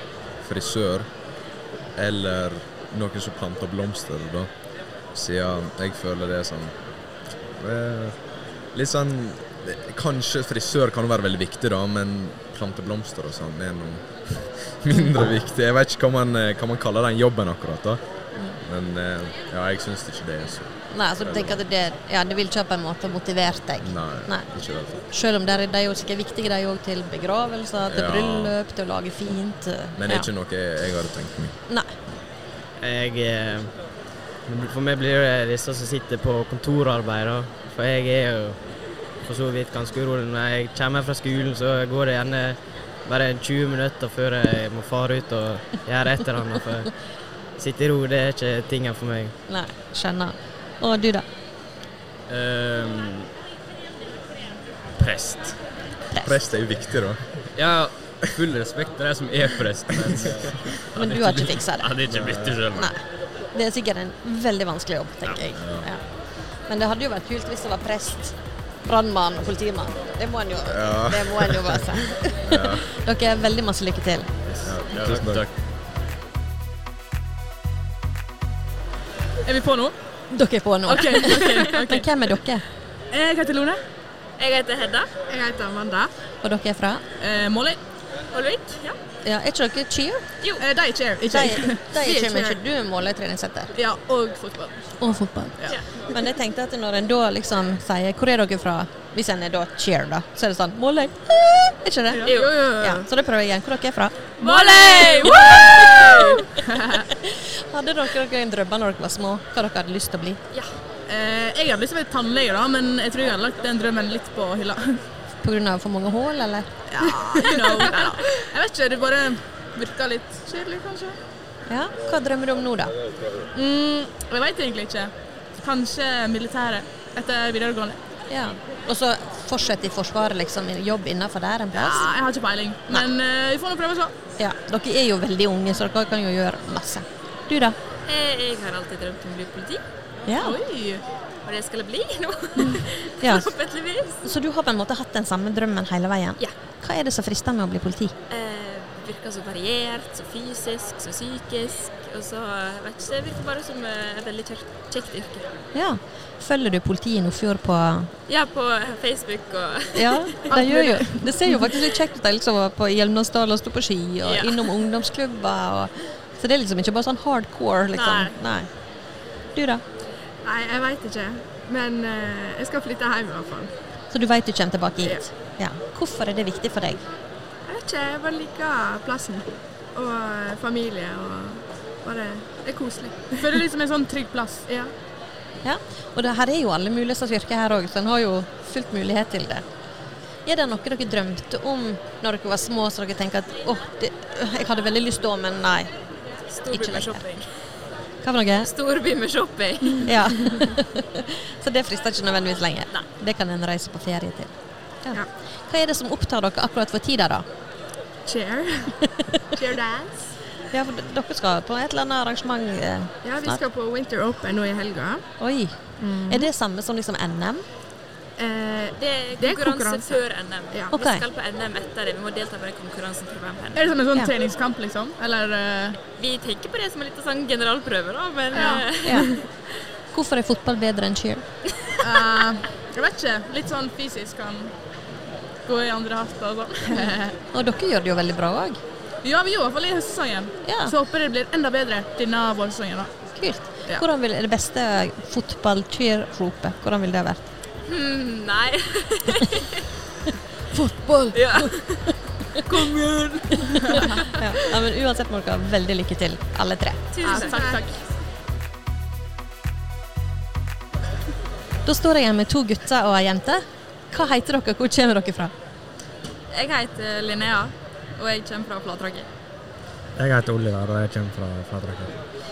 frisør eller noen som planter blomster, da. Siden jeg føler det er sånn eh, Litt sånn Kanskje frisør kan være veldig viktig, da, men plante blomster og sånn er noe mindre viktig. Jeg vet ikke hva man, eh, hva man kaller den jobben akkurat, da. Men eh, ja, jeg syns ikke det er så Nei, altså du tenker at det, ja, det vil ikke på en måte motivert deg. Nei, Nei. ikke i det hele tatt. Selv om det er, de er jo sikkert viktige de òg til begravelser, til Ja. bryllup, til å lage fint. Men det er ja. ikke noe jeg, jeg hadde tenkt meg. Nei. Jeg, eh, for meg blir det disse som sitter på kontorarbeid, da. For jeg er jo for så vidt ganske urolig. Når jeg kommer fra skolen, så går det gjerne bare 20 minutter før jeg må fare ut og gjøre et eller annet. For sitte i ro, det er ikke tingen for meg. Nei, skjønner. Og du, da? Ehm, prest. Prest er jo viktig, da. Ja, full respekt til de som er prest, men eh, Men hadde du har ikke blitt- fiksa det. Hadde ikke blitt det sjøl. Nei. Det er sikkert en veldig vanskelig jobb, tenker jeg. Ja. Men det hadde jo vært kult hvis det var prest brannmann og politimann. Det må en jo, Ja. det må en jo bare si. Ja. altså. Dere er veldig masse lykke til. Ja, takk. takk. Er vi på nå? Dere er på nå. Ok, ok, ok. Men hvem er dere? Jeg heter Lone. Jeg heter Hedda. Jeg heter Amanda. Og dere er fra? Eh, Molly. Olvik. Ja. Ja, er ikke dere cheer? Jo. Eh, de er cheer. De, Ikke de jeg. er cheer, men ikke du er måletreningssenter. Ja, og fotball. Og fotball. Men jeg tenkte at når en da liksom sier hvor er dere fra, hvis en er da cheer, da, så er det sånn Måløy. Er ikke det? Jo. Jo, jo, jo. Ja, så da prøver jeg igjen. Hvor dere er fra? Måløy! hadde dere noen drømmer når dere var små? Hva dere hadde lyst til å bli? Ja. Eh, jeg hadde lyst til å bli tannlege, da, men jeg tror jeg hadde lagt den drømmen litt på hylla. På grunn av for mange hull, eller? Ja, you know. Neida. Jeg vet ikke, det bare virka litt kjedelig, kanskje. Ja. Hva drømmer du om nå, da? Mm, jeg veit egentlig ikke. Kanskje militæret etter videregående. Ja. Og så fortsette i Forsvaret, liksom. Jobb innenfor der en Ja, plass? jeg har ikke peiling, men eh, vi får nå prøve oss, da. Ja, dere er jo veldig unge, så dere kan jo gjøre masse. Du da? Eh, Jeg har alltid drømt om å bli politi. Ja. Og det skal jeg bli nå. Ja. Forhåpentligvis. Så du har på en måte hatt den samme drømmen hele veien? Ja. Hva er det som frister med å bli politi? Eh, virker så variert, så fysisk, så psykisk. Og så eh, vet ikke, det virker bare som eh, et veldig kjekt, kjekt yrke. Ja. Følger du politiet i Nordfjord på Ja, på Facebook og Ja, de gjør jo Det ser jo faktisk litt kjekt ut. De liksom var på Hjelmdalsdalen og sto på ski, og Ja. innom ungdomsklubber og Så det er liksom ikke bare sånn hardcore, liksom. Nei. Du da? Nei, jeg veit ikke. Men eh, jeg skal flytte hjem i hvert fall. Så du vet du kommer tilbake hit? Ja. Hvorfor er det viktig for deg? Jeg vet ikke, jeg bare liker plassen. Og eh, familie og bare Det er koselig. Føler det som en sånn trygg plass. Ja. Ja, og det her er jo alle muligheter som virker her òg, så en har jo fullt mulighet til det. Er det noe dere drømte om når dere var små, så dere tenker at åh, det, jeg hadde veldig lyst da, men nei. storby med lenger. shopping. Hva for noe? Storby med shopping. Ja. så det frister ikke nødvendigvis lenger. Det kan en reise på ferie til. Ja. Hva er det som opptar dere akkurat for tida, da? Chair. Chair dance. Ja, for d- dere skal på et eller annet arrangement eh, Ja, vi skal på Winter Open nå i helga. Mm. Oi. Er det samme som liksom NM? Eh, Det er Det er konkurranse, konkurranse. før NM. Ja. Ok. Vi skal på NM etter det. Vi må delta på den konkurransen for å være med på NM. Er det som en sånn Ja. treningskamp, liksom? Eller eh, Vi tenker på det som en liten sånn generalprøve, da, men eh, Ja. Hvorfor er fotball bedre enn cheer? eh, Jeg vet ikke. Litt sånn fysisk kan gå i andre hatt og sånn. Og dere gjør det jo veldig bra òg. ja, vi gjorde i hvert fall i høstsesongen. Ja. Så håper jeg det blir enda bedre denne vårsesongen, da. Kult. Ja. Hvordan vil er det beste fotball-cheer-ropet? Hvordan ville det ha vært? hmm, Nei. Fotball! Ja. Kom igjen! ja. ja, men uansett må dere ha veldig lykke til, alle tre. Tusen takk. takk. Da står jeg her med to gutter og ei jente. Hva heter dere, hvor kommer dere fra? Jeg heter Linnea, og jeg kommer fra Flatraket. Jeg heter Oliver, og jeg kommer fra Flatraker.